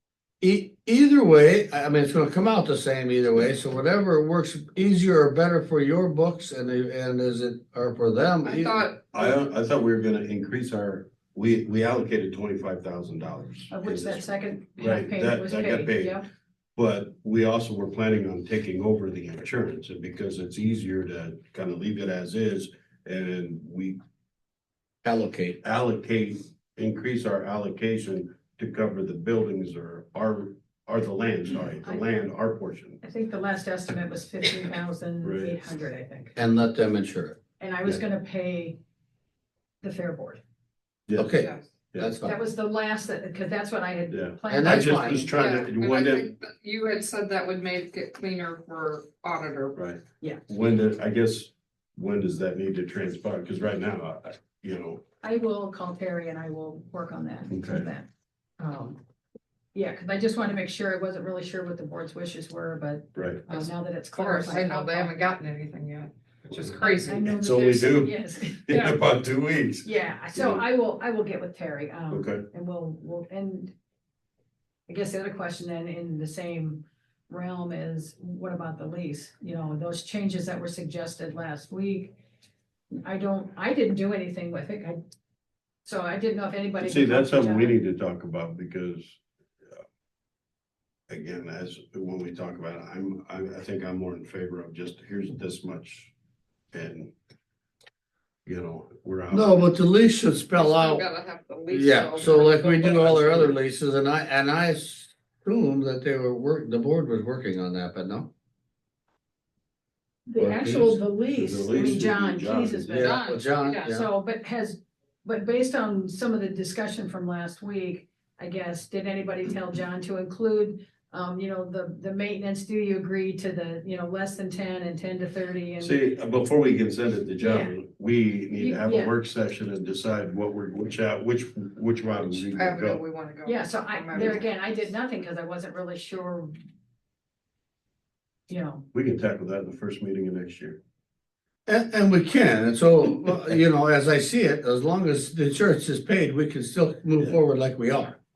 E- either way, I I mean, it's gonna come out the same either way, so whatever works easier or better for your books and the, and is it, or for them. e, I either- thought, I, I thought we were gonna increase our, we, we allocated twenty-five thousand dollars. Of which that second Right, half page that- was that got paid, paid. yeah. But we also were planning on taking over the insurance, and because it's easier to kind of leave it as is, and we Allocate. allocate, increase our allocation to cover the buildings or our, or the land, Mm-hmm. sorry, the land, our portion. I think the last estimate was fifteen thousand eight hundred, I think. And let them insure it. And I was gonna pay the fair board. Yeah. Okay, yes, that's That fine. was the last, that because that's what I had Yeah. planned. And I on that's just fine. was yeah, trying to, and I when did, think that you had said that would make it cleaner for auditor. right? Yeah. When did, I guess, when does that need to transpire? Because right now, I- you know, I will call Terry and I will work on that. Okay. on that. Um, yeah, because I just wanted to make sure, I wasn't really sure what the board's wishes were, but right, uh, now that it's Of course, I clarified. know I'll they call- haven't gotten anything yet, which is I crazy. know It's that only there's- due. Yes, in about two weeks. yeah, so I will, I will get with Terry, um, Okay, and we'll, we'll, and I guess the other question then in the same realm is, what about the lease? You know, those changes that were suggested last week. I don't, I didn't do anything with it, I, so I didn't know if anybody. see, that's something we Yeah. need to talk about because uh, again, as, when we talk about it, I'm, I, I think I'm more in favor of just, here's this much and you know, we're out. No, but the lease should spell Still out, gotta have the lease yeah, over. so like we do all our other leases and I, and I assume that they were work, the board was working on that, but no? The Or actual, Keys? the lease, I lease mean, is John John. Keys has been Yeah, done, John, yeah, yeah. so, but has, but based on some of the discussion from last week, I guess, did anybody tell John to include, um, you know, the, the maintenance, do you agree to the, you know, less than ten and ten to thirty and See, before we can send it to John, we need You- to have yeah. a work session and decide what we're, which, out- which, which route we I don't know, go. we wanna go. yeah, so no I, matter there what. again, I did nothing because I wasn't really sure. You know, We can tackle that in the first meeting of next year. And, and we can, and so, uh, you know, as I see it, as long as the insurance is paid, we can still move Yeah. forward like we are.